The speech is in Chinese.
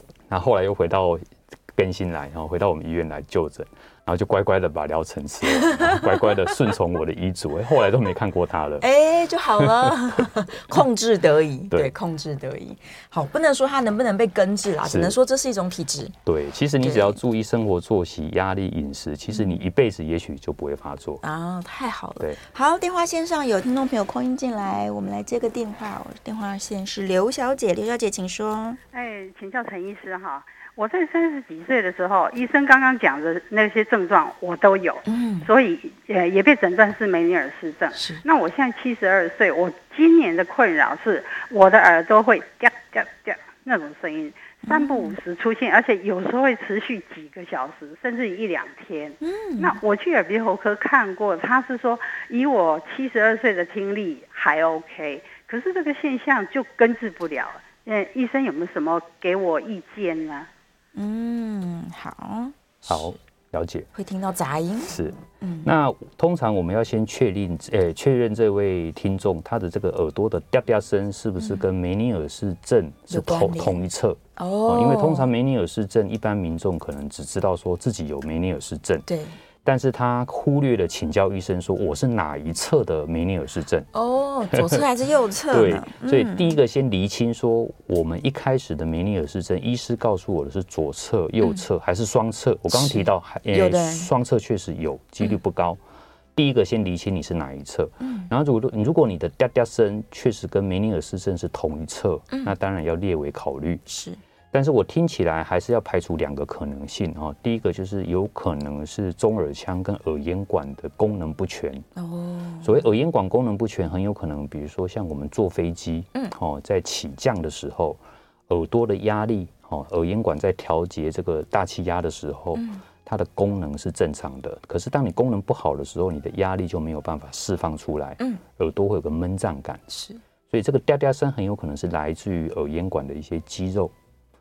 然后后来又回到更新来，然后回到我们医院来就诊，然后就乖乖的把疗程吃完，然后乖乖的顺从我的医嘱，哎后来都没看过他了。哎就好 了，控制得宜，对对，控制得宜。好，不能说它能不能被根治啦，是只能说这是一种体质。对，其实你只对嗯要注意生活作息、压力、饮食，其实你一辈子也许就不会发作。啊，太好了！对，好，电话线上有听众朋友空音进来，我们来接个电话。我电话线是刘小姐，刘小姐请说。哎，请教陈医师哈，我在三十几岁的时候，医生刚刚讲的那些症状我都有，嗯，所以呃也被诊断是梅尼尔氏症。是那我现在七十二岁，我今年的困扰是我的耳朵会掉掉掉那种声音，三不五时出现，而且有时候会持续几个小时，甚至一两天。嗯，那我去耳鼻喉科看过，他是说以我七十二岁的听力还 OK，可是这个现象就根治不了。嗯，医生有没有什么给我意见呢？嗯，好，好，了解会听到杂音，是。嗯那通常我们要先确定，呃，确认这位听众他的这个耳朵的嗲嗲声是不是跟梅尼尔氏症嗯是有关同联同一侧哦哦，因为通常梅尼尔氏症一般民众可能只知道说自己有梅尼尔氏症，对但是他忽略了请教医生说我是哪一侧的梅尼尔氏症。哦，左侧还是右侧 对呢？，所以第一个先厘清说，我们一开始的梅尼尔氏症，医师告诉我的是左侧、右侧还是双侧？我刚刚提到，还有的人嗯双侧确实有，几率不高。第一个先厘清你是哪一侧，然后如果如果你的嗲嗲声确实跟梅尼尔氏症是同一侧，那当然要列为考虑。嗯是但是我听起来还是要排除两个可能性哦，第一个就是有可能是中耳腔跟耳咽管的功能不全，哦，所谓耳咽管功能不全，很有可能，比如说像我们坐飞机，嗯，哦，在起降的时候，耳朵的压力哦，耳咽管在调节这个大气压的时候，嗯它的功能是正常的。可是当你功能不好的时候，你的压力就没有办法释放出来，嗯耳朵会有个闷胀感。是，所以这个嗲嗲声很有可能是来自于耳咽管的一些肌肉。